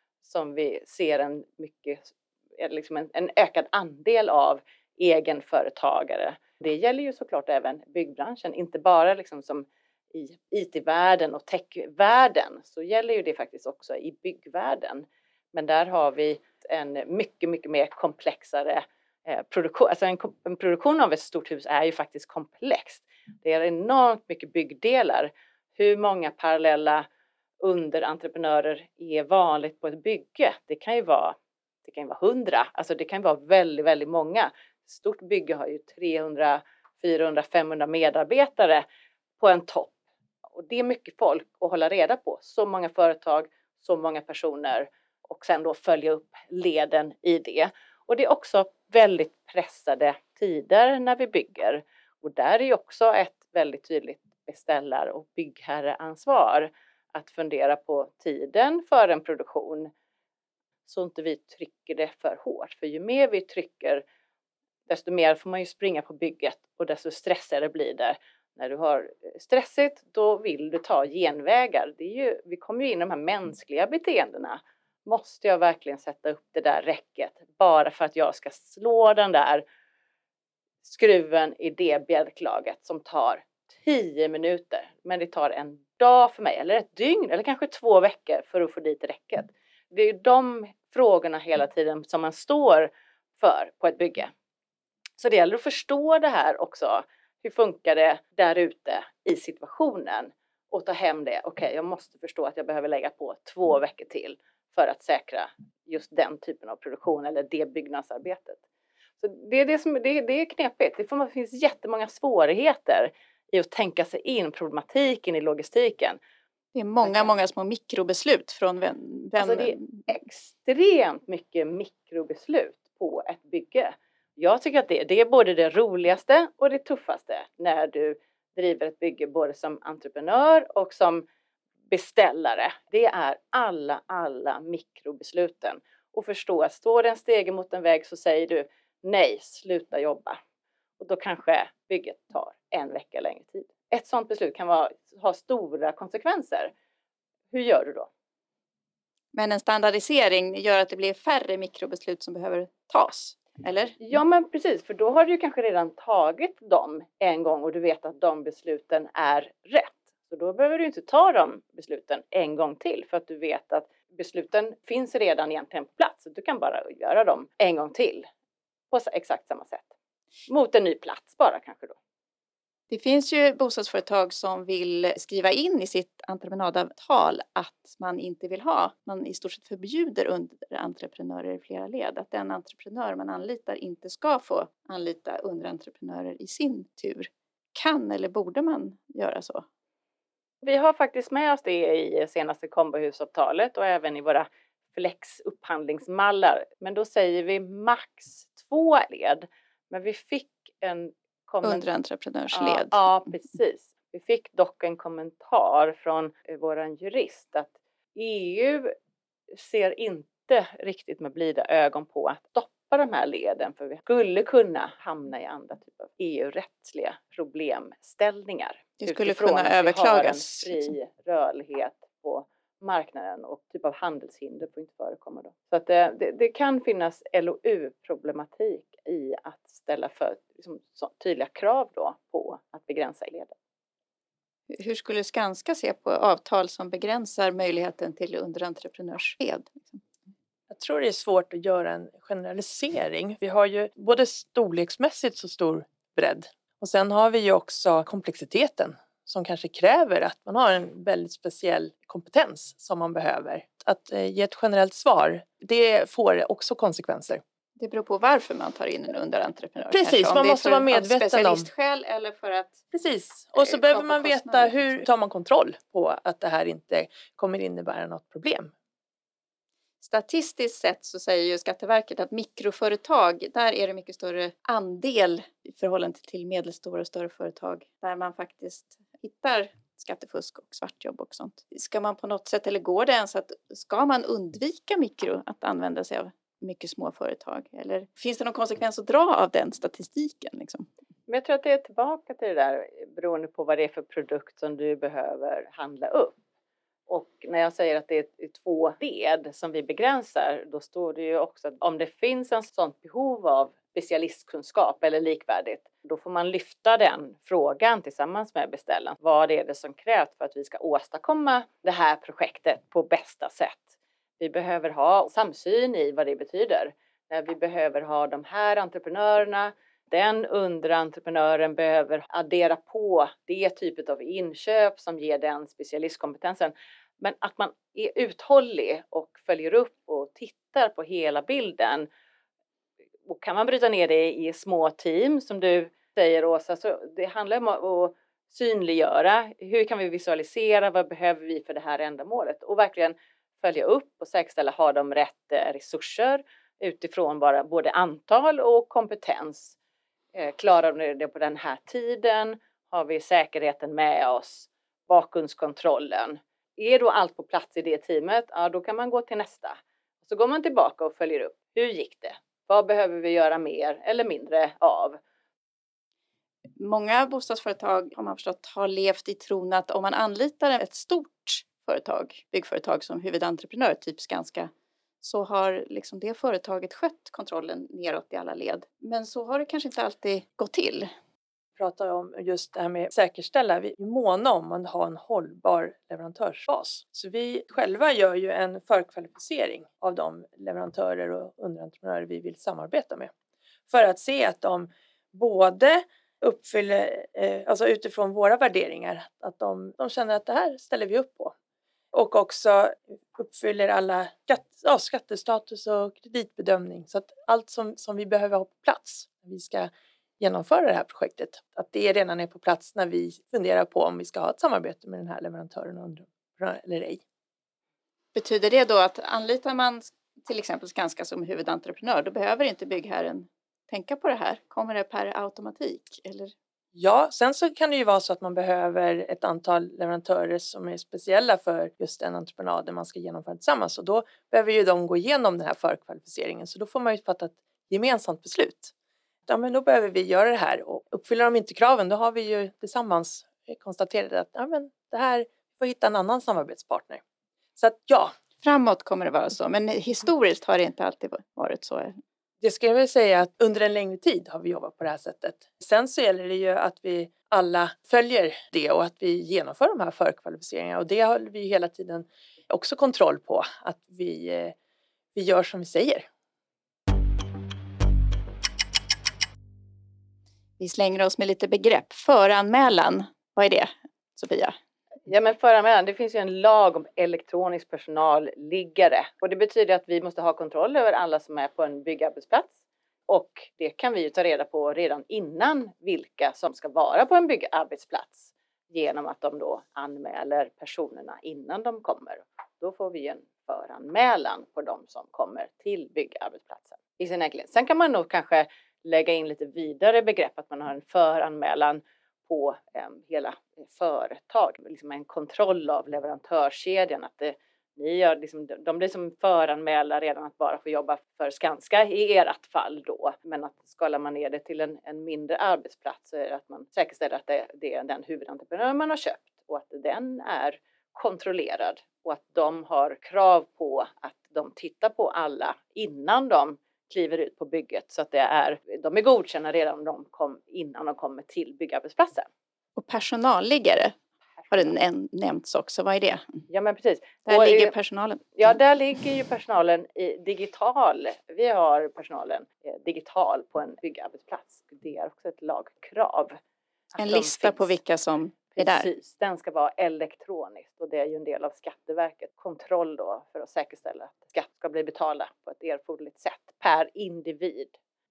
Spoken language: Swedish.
som vi ser en mycket, eh, liksom en, en ökad andel av egenföretagare. Det gäller ju såklart även byggbranschen, inte bara liksom som i IT-världen och techvärlden så gäller ju det faktiskt också i byggvärlden. Men där har vi en mycket, mycket mer komplexare Eh, produktion, alltså en, en, produktion av ett stort hus är ju faktiskt komplext. Det är enormt mycket byggdelar. Hur många parallella underentreprenörer är vanligt på ett bygge? Det kan ju vara det kan ju vara hundra, alltså det kan vara väldigt, väldigt många. Stort bygge har ju 300, 400, 500 medarbetare på en topp. Och det är mycket folk att hålla reda på. Så många företag, så många personer och sen då följa upp leden i det. Och det är också väldigt pressade tider när vi bygger. Och där är också ett väldigt tydligt beställar och byggherreansvar att fundera på tiden för en produktion så inte vi trycker det för hårt. För ju mer vi trycker desto mer får man ju springa på bygget och desto stressigare blir det. När du har stressigt då vill du ta genvägar. Det är ju, vi kommer ju in i de här mänskliga beteendena Måste jag verkligen sätta upp det där räcket bara för att jag ska slå den där skruven i det bjälklaget som tar 10 minuter. Men det tar en dag för mig, eller ett dygn, eller kanske två veckor för att få dit räcket. Det är de frågorna hela tiden som man står för på ett bygge. Så det gäller att förstå det här också. Hur funkar det där ute i situationen? Och ta hem det. Okej, okay, jag måste förstå att jag behöver lägga på två veckor till för att säkra just den typen av produktion eller det byggnadsarbetet. Så det, är det, som, det, det är knepigt. Det, får, det finns jättemånga svårigheter i att tänka sig in problematiken i logistiken. Det är många, många små mikrobeslut från vem, vem... Alltså det är extremt mycket mikrobeslut på ett bygge. Jag tycker att det, det är både det roligaste och det tuffaste när du driver ett bygge både som entreprenör och som beställare. Det är alla, alla mikrobesluten. Och förstå att står det en stege mot en vägg så säger du nej, sluta jobba. Och då kanske bygget tar en vecka längre tid. Ett sådant beslut kan vara, ha stora konsekvenser. Hur gör du då? Men en standardisering gör att det blir färre mikrobeslut som behöver tas, eller? Ja, men precis, för då har du kanske redan tagit dem en gång och du vet att de besluten är rätt. Så då behöver du inte ta de besluten en gång till för att du vet att besluten finns redan egentligen på plats. Så du kan bara göra dem en gång till på exakt samma sätt. Mot en ny plats bara kanske då. Det finns ju bostadsföretag som vill skriva in i sitt entreprenadavtal att man inte vill ha, man i stort sett förbjuder underentreprenörer i flera led, att den entreprenör man anlitar inte ska få anlita underentreprenörer i sin tur. Kan eller borde man göra så? Vi har faktiskt med oss det i senaste kombohusavtalet och även i våra flex upphandlingsmallar. Men då säger vi max två led. Men vi fick en underentreprenörsled. Ja, ja, precis. Vi fick dock en kommentar från eh, vår jurist att EU ser inte riktigt med blida ögon på att stoppa de här leden för vi skulle kunna hamna i andra typer av EU-rättsliga problemställningar. Det skulle kunna överklagas. Vi har en fri rörlighet på marknaden och typ av handelshinder får inte förekomma då. Så att det, det, det kan finnas LOU-problematik i att ställa för liksom, tydliga krav då på att begränsa leden. Hur skulle Skanska se på avtal som begränsar möjligheten till underentreprenörsled? Jag tror det är svårt att göra en generalisering. Vi har ju både storleksmässigt så stor bredd och sen har vi ju också komplexiteten som kanske kräver att man har en väldigt speciell kompetens som man behöver. Att eh, ge ett generellt svar, det får också konsekvenser. Det beror på varför man tar in en underentreprenör. Precis, kanske. man måste vara medveten om. specialistskäl eller för att Precis, och så behöver man veta hur tar man kontroll på att det här inte kommer innebära något problem. Statistiskt sett så säger ju Skatteverket att mikroföretag, där är det mycket större andel i förhållande till medelstora och större företag där man faktiskt hittar skattefusk och svartjobb och sånt. Ska man på något sätt, eller går det ens att, ska man undvika mikro, att använda sig av mycket små företag? Eller finns det någon konsekvens att dra av den statistiken? Liksom? Men jag tror att det är tillbaka till det där beroende på vad det är för produkt som du behöver handla upp. Och när jag säger att det är två led som vi begränsar, då står det ju också att om det finns en sånt behov av specialistkunskap eller likvärdigt, då får man lyfta den frågan tillsammans med beställaren. Vad är det som krävs för att vi ska åstadkomma det här projektet på bästa sätt? Vi behöver ha samsyn i vad det betyder. Vi behöver ha de här entreprenörerna. Den underentreprenören behöver addera på det typet av inköp som ger den specialistkompetensen. Men att man är uthållig och följer upp och tittar på hela bilden. Och kan man bryta ner det i små team som du säger Åsa, så det handlar om att synliggöra. Hur kan vi visualisera? Vad behöver vi för det här ändamålet? Och verkligen följa upp och säkerställa har de rätt eh, resurser utifrån bara både antal och kompetens. Eh, klarar vi det på den här tiden? Har vi säkerheten med oss? Bakgrundskontrollen. Är då allt på plats i det teamet, ja då kan man gå till nästa. Så går man tillbaka och följer upp. Hur gick det? Vad behöver vi göra mer eller mindre av? Många bostadsföretag har man förstått har levt i tron att om man anlitar ett stort företag, byggföretag som huvudentreprenör, typ Skanska, så har liksom det företaget skött kontrollen neråt i alla led. Men så har det kanske inte alltid gått till. Vi Pratar om just det här med att säkerställa, vi är måna om att ha en hållbar leverantörsbas. Så vi själva gör ju en förkvalificering av de leverantörer och underentreprenörer vi vill samarbeta med. För att se att de både uppfyller, eh, alltså utifrån våra värderingar, att de, de känner att det här ställer vi upp på och också uppfyller alla skatt, ja, skattestatus och kreditbedömning. Så att allt som, som vi behöver ha på plats när vi ska genomföra det här projektet, att det redan är på plats när vi funderar på om vi ska ha ett samarbete med den här leverantören eller ej. Betyder det då att anlitar man till exempel Skanska som huvudentreprenör, då behöver inte byggherren tänka på det här? Kommer det per automatik? Eller? Ja, sen så kan det ju vara så att man behöver ett antal leverantörer som är speciella för just den entreprenaden man ska genomföra tillsammans och då behöver ju de gå igenom den här förkvalificeringen så då får man ju fatta ett gemensamt beslut. Ja, men då behöver vi göra det här och uppfyller de inte kraven då har vi ju tillsammans konstaterat att ja, men det här får hitta en annan samarbetspartner. Så att ja. Framåt kommer det vara så, men historiskt har det inte alltid varit så. Det ska jag väl säga att under en längre tid har vi jobbat på det här sättet. Sen så gäller det ju att vi alla följer det och att vi genomför de här förkvalificeringarna och det har vi hela tiden också kontroll på att vi, eh, vi gör som vi säger. Vi slänger oss med lite begrepp. Föranmälan, vad är det Sofia? Ja men föranmälan, det finns ju en lag om elektronisk personalliggare och det betyder att vi måste ha kontroll över alla som är på en byggarbetsplats. Och det kan vi ju ta reda på redan innan vilka som ska vara på en byggarbetsplats genom att de då anmäler personerna innan de kommer. Då får vi en föranmälan på de som kommer till byggarbetsplatsen i sin enkelhet. Sen kan man nog kanske lägga in lite vidare begrepp, att man har en föranmälan på eh, hela eh, företag, liksom en kontroll av leverantörskedjan. Att det, ni gör liksom, de blir som föranmälda redan att bara få jobba för Skanska i ert fall då. Men att skalar man ner det till en, en mindre arbetsplats så är det att man säkerställer att det, det är den huvudentreprenör man har köpt och att den är kontrollerad och att de har krav på att de tittar på alla innan de kliver ut på bygget så att det är, de är godkända redan de kom, innan de kommer till byggarbetsplatsen. Och personalliggare har det nämnts också, vad är det? Ja men precis. Där och, ligger personalen? Ja, där ligger ju personalen i digital. Vi har personalen eh, digital på en byggarbetsplats. Det är också ett lagkrav. En lista finns. på vilka som? Precis, den ska vara elektronisk och det är ju en del av Skatteverket kontroll då för att säkerställa att skatt ska bli betalda på ett erforderligt sätt per individ